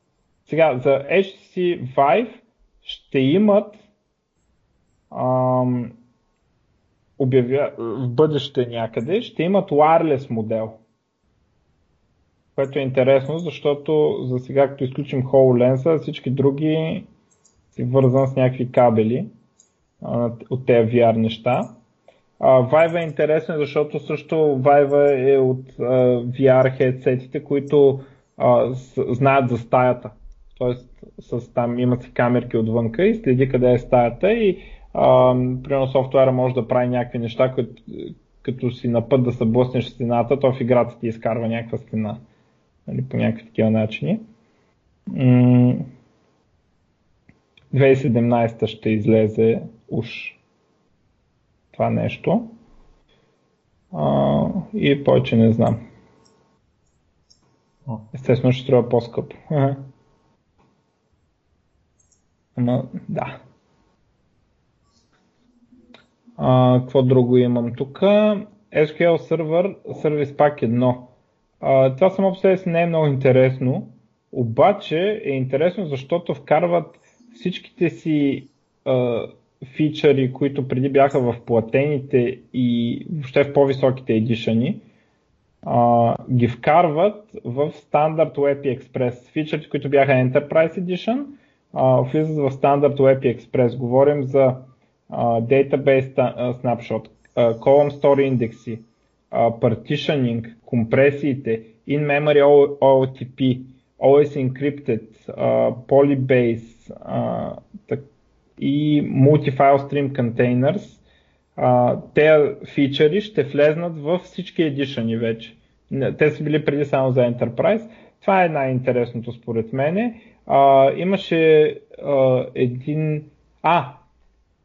Сега, за HTC Vive ще имат ам, обявя, в бъдеще някъде, ще имат wireless модел. Което е интересно, защото за сега, като изключим HoloLens, всички други си вързан с някакви кабели а, от тези VR неща. Vive е интересен, защото също Vive е от VR headsetите, които знаят за стаята. Тоест, с, там имат си камерки отвънка и следи къде е стаята и uh, примерно софтуера може да прави някакви неща, като, като си на път да се блъснеш стената, то в играта ти изкарва някаква стена. Нали, по някакви такива начини. 2017 ще излезе уж това нещо. А, и повече не знам. Естествено ще струва по-скъпо. Ама, да. А, какво друго имам тук? SQL Server Service Pack 1. А, това само по себе си не е много интересно, обаче е интересно, защото вкарват всичките си а, фичъри, които преди бяха в платените и въобще в по-високите едишъни, а, ги вкарват в стандарт Web Express. Фичърите, които бяха Enterprise Edition, а, влизат в стандарт Web Express. Говорим за а, Database Snapshot, uh, column store индекси, partitioning, компресиите, in-memory OLTP, always encrypted, uh, polybase uh, так, и multi-file stream containers, uh, те фичъри ще влезнат във всички едишъни вече. Те са били преди само за Enterprise. Това е най-интересното според мене. Uh, имаше uh, един... А,